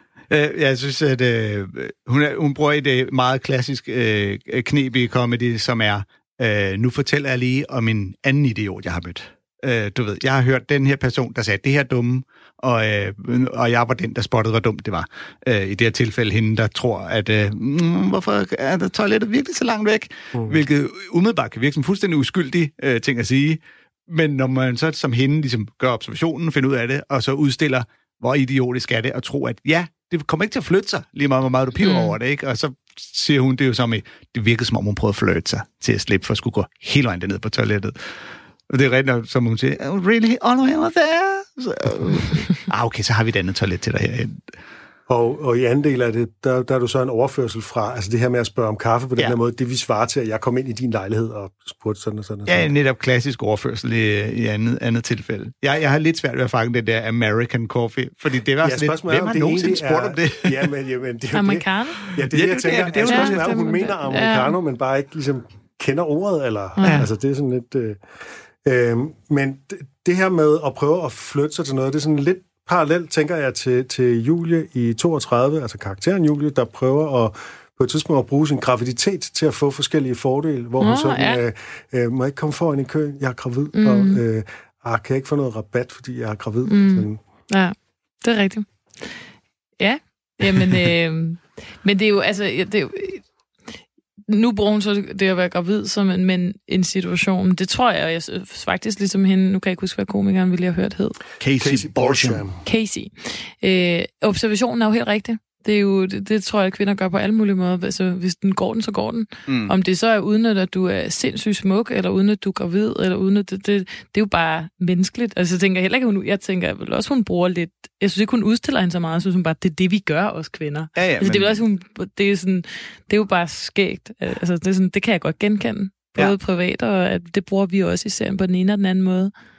Øh, Jeg synes, at øh, hun, er, hun bruger et øh, meget klassisk øh, knep i comedy, som er, øh, nu fortæller jeg lige om en anden idiot, jeg har mødt. Øh, du ved, jeg har hørt den her person, der sagde, det her er dumme, og, øh, og jeg var den, der spottede, hvor dumt det var. Øh, I det her tilfælde hende, der tror, at øh, mm, hvorfor er der toilettet virkelig så langt væk? Mm. Hvilket umiddelbart kan virke som fuldstændig uskyldig øh, ting at sige. Men når man så som hende ligesom gør observationen, finder ud af det, og så udstiller, hvor idiotisk er det at tro, at ja, det kommer ikke til at flytte sig, lige meget hvor meget du piver mm. over det, ikke? Og så siger hun, det jo som, i- det virkede som om hun prøvede at flytte sig til at slippe for at skulle gå hele vejen ned på toilettet. Og det er rigtigt, som hun siger, oh, really, all the way over there? Så, øh, ah, okay, så har vi et andet toilet til dig herhen. Og, og i anden del af det, der, der er du så en overførsel fra, altså det her med at spørge om kaffe på den Ja. her måde, det vi svarer til, at jeg kom ind i din lejlighed og spurgte sådan og sådan og Ja, sådan. netop klassisk overførsel i, i andet, andet tilfælde. Jeg, jeg har lidt svært ved at fange den der American coffee, fordi det var Ja, sådan lidt, hvem om har det nogensinde spurgt om det? Ja, men, jamen, det er jo Americano? Det. Ja, det er Ja, det, jeg det- tænker. det- det er jo det. spørgsmålet om hun Ja. mener americano, men bare ikke ligesom kender ordet, eller Ja. altså det er sådan lidt... Øh, øh, men det, her med at prøve at flytte sig til noget, det er sådan lidt parallelt, tænker jeg, til, til Julie i 32, altså karakteren Julie, der prøver at på et tidspunkt at bruge sin graviditet til at få forskellige fordele, hvor hun Nå, sådan, ja. øh, øh, må jeg ikke komme foran i køen, jeg er gravid, Mm. og øh, ah, kan jeg ikke få noget rabat, fordi jeg er gravid? Mm. Sådan. Ja, det er rigtigt. Ja, jamen, øh, men det er jo, altså, det er jo, nu bruger hun så det at være gravid som en, men en situation. Det tror jeg, jeg faktisk ligesom hende, nu kan jeg ikke huske, hvad komikeren ville have hørt hed. Casey, Casey Balsham. Casey. Øh, observationen er jo helt rigtig. Det, er jo, det, det tror jeg, at kvinder gør på alle mulige måder. Altså, hvis den går den, så går den. Mm. Om det så er uden, at du er sindssygt smuk, eller uden, at du er gravid, eller uden, at det, det, det er jo bare menneskeligt. Altså, jeg tænker heller ikke, hun, jeg tænker vel også, hun bruger lidt... Jeg synes ikke, hun udstiller hende så meget. Jeg synes hun bare, det er det, vi gør, os kvinder. Ja, ja, altså, det, er men- også, hun, det, er sådan, det er jo bare skægt. Altså, det, er sådan, det kan jeg godt genkende. Både ja. privat, og at det bruger vi også i serien på den ene og den anden måde.